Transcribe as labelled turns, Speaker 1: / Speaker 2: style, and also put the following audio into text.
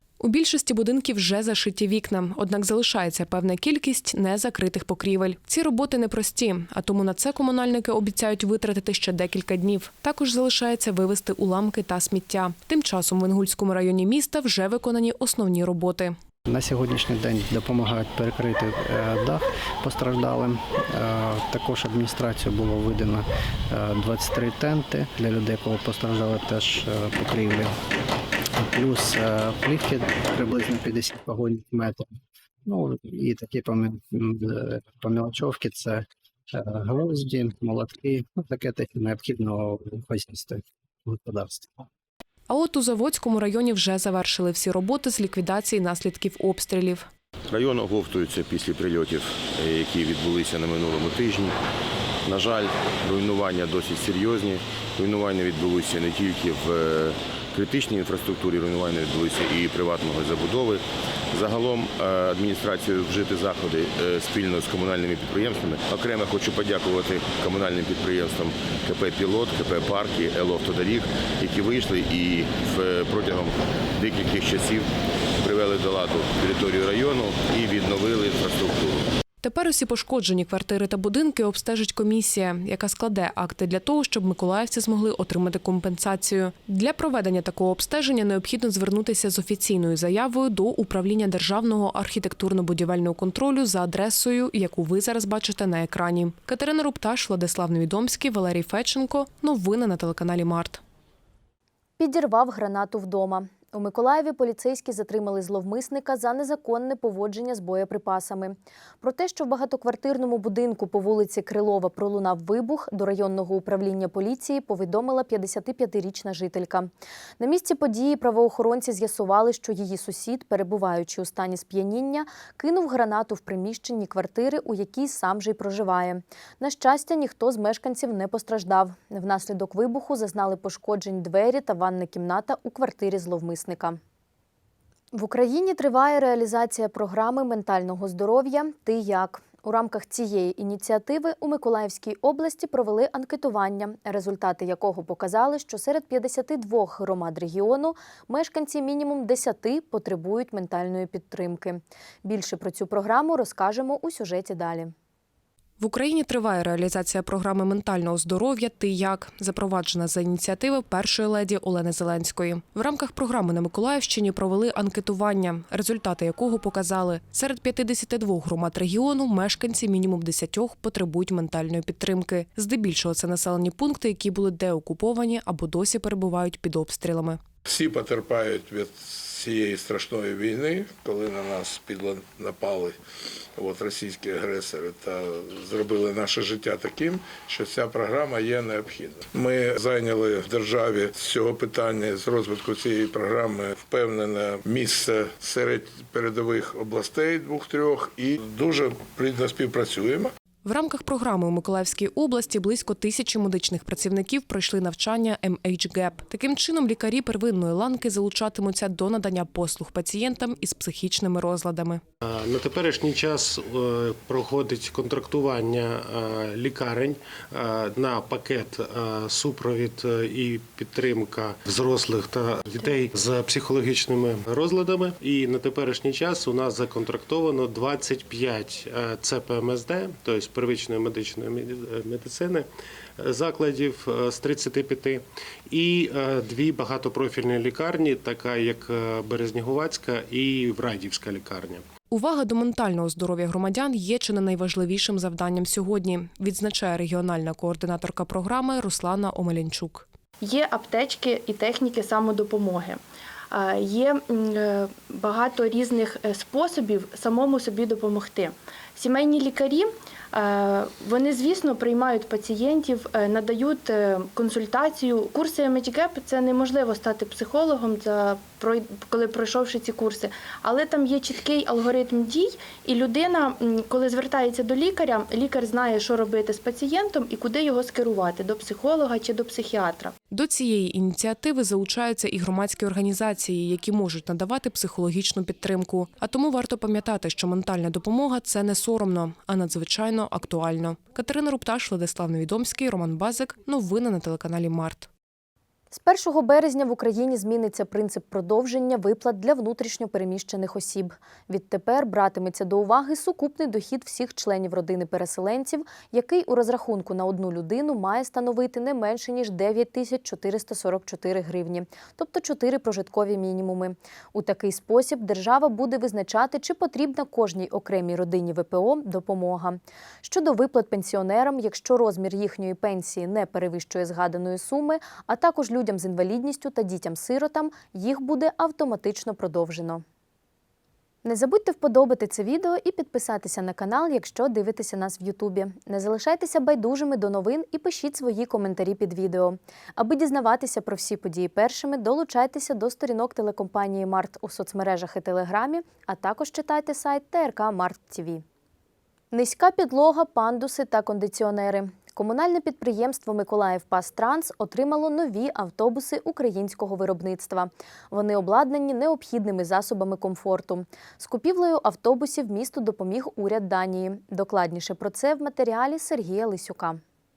Speaker 1: У більшості будинків вже зашиті вікна, однак залишається певна кількість незакритих покрівель. Ці роботи непрості, а тому на це комунальники обіцяють витратити ще декілька днів. Також залишається вивезти уламки та сміття. Тим часом в Інгульському районі міста вже виконані основні роботи.
Speaker 2: На сьогоднішній день допомагають перекрити е, дах постраждалим. Е, Також адміністрацію було видано е, 23 тенти для людей, кого постраждали теж е, покрівлі. Плюс е, плівки приблизно 50 вагонів метрів. Ну і такі е, помілочовки це е, гвозді, молотки, ну таке те необхідного в в.
Speaker 1: А от у Заводському районі вже завершили всі роботи з ліквідації наслідків обстрілів.
Speaker 3: Район оговтується після прильотів, які відбулися на минулому тижні. На жаль, руйнування досить серйозні. Руйнування відбулися не тільки в критичній інфраструктурі, руйнування відбулися і приватної забудови. Загалом е, адміністрацією вжити заходи е, спільно з комунальними підприємствами. Окремо хочу подякувати комунальним підприємствам КП Пілот, КП Парки, Елавтодоріг, які вийшли і протягом декількох часів привели до ладу територію району і відновили інфраструктуру.
Speaker 1: Тепер усі пошкоджені квартири та будинки обстежить комісія, яка складе акти для того, щоб миколаївці змогли отримати компенсацію. Для проведення такого обстеження необхідно звернутися з офіційною заявою до управління державного архітектурно-будівельного контролю за адресою, яку ви зараз бачите на екрані. Катерина Рупташ, Владислав Невідомський, Валерій Федченко. Новини на телеканалі Март.
Speaker 4: Підірвав гранату вдома. У Миколаєві поліцейські затримали зловмисника за незаконне поводження з боєприпасами. Про те, що в багатоквартирному будинку по вулиці Крилова пролунав вибух, до районного управління поліції повідомила 55-річна жителька. На місці події правоохоронці з'ясували, що її сусід, перебуваючи у стані сп'яніння, кинув гранату в приміщенні квартири, у якій сам же й проживає. На щастя, ніхто з мешканців не постраждав. Внаслідок вибуху зазнали пошкоджень двері та ванна кімната у квартирі зловмисника. В Україні триває реалізація програми ментального здоров'я Ти як. У рамках цієї ініціативи у Миколаївській області провели анкетування, результати якого показали, що серед 52 громад регіону мешканці мінімум 10 потребують ментальної підтримки. Більше про цю програму розкажемо у сюжеті далі.
Speaker 1: В Україні триває реалізація програми ментального здоров'я Ти як запроваджена за ініціативи першої леді Олени Зеленської. В рамках програми на Миколаївщині провели анкетування, результати якого показали серед 52 громад регіону мешканці мінімум 10 потребують ментальної підтримки. Здебільшого це населені пункти, які були деокуповані або досі перебувають під обстрілами.
Speaker 5: Всі потерпають від цієї страшної війни, коли на нас підло напали от, російські агресори та зробили наше життя таким, що ця програма є необхідна. Ми зайняли в державі з цього питання з розвитку цієї програми впевнене місце серед передових областей двох-трьох і дуже плідно співпрацюємо.
Speaker 1: В рамках програми у Миколаївській області близько тисячі медичних працівників пройшли навчання MHGAP. Таким чином, лікарі первинної ланки залучатимуться до надання послуг пацієнтам із психічними розладами.
Speaker 6: На теперішній час е, проходить контрактування е, лікарень е, на пакет супровід і підтримка взрослих та дітей з психологічними розладами. І на теперішній час у нас законтрактовано 25 е, ЦПМСД, тобто первичної медичної меді- медицини е, закладів е, з 35 і е, дві багатопрофільні лікарні, така як е, Березнігувацька і Врадівська лікарня.
Speaker 1: Увага до ментального здоров'я громадян є чи не найважливішим завданням сьогодні, відзначає регіональна координаторка програми Руслана Омелянчук.
Speaker 7: Є аптечки і техніки самодопомоги. Е, Є е, багато різних е, способів самому собі допомогти. Сімейні лікарі е, вони, звісно, приймають пацієнтів, е, надають е, консультацію. Курси MHGAP – це неможливо стати психологом, за коли пройшовши ці курси. Але там є чіткий алгоритм дій, і людина, коли звертається до лікаря, лікар знає, що робити з пацієнтом і куди його скерувати до психолога чи до психіатра.
Speaker 1: До цієї ініціативи залучаються і громадські організації, які можуть надавати психологічну підтримку. А тому варто пам'ятати, що ментальна допомога це не соромно, а надзвичайно актуально. Катерина Рупташ, Владислав Невідомський, Роман Базик. Новини на телеканалі Март.
Speaker 4: З 1 березня в Україні зміниться принцип продовження виплат для внутрішньо переміщених осіб. Відтепер братиметься до уваги сукупний дохід всіх членів родини переселенців, який у розрахунку на одну людину має становити не менше ніж 9 тисяч 444 гривні, тобто 4 прожиткові мінімуми. У такий спосіб держава буде визначати, чи потрібна кожній окремій родині ВПО допомога. Щодо виплат пенсіонерам, якщо розмір їхньої пенсії не перевищує згаданої суми, а також людям з інвалідністю та дітям-сиротам, їх буде автоматично продовжено. Не забудьте вподобати це відео і підписатися на канал, якщо дивитеся нас в Ютубі. Не залишайтеся байдужими до новин і пишіть свої коментарі під відео. Аби дізнаватися про всі події першими, долучайтеся до сторінок телекомпанії Март у соцмережах і Телеграмі, а також читайте сайт ТРК Март ТВ. Низька підлога, пандуси та кондиціонери. Комунальне підприємство Миколаїв Пастранс отримало нові автобуси українського виробництва. Вони обладнані необхідними засобами комфорту. З купівлею автобусів місту допоміг уряд Данії. Докладніше про це в матеріалі Сергія Лисюка.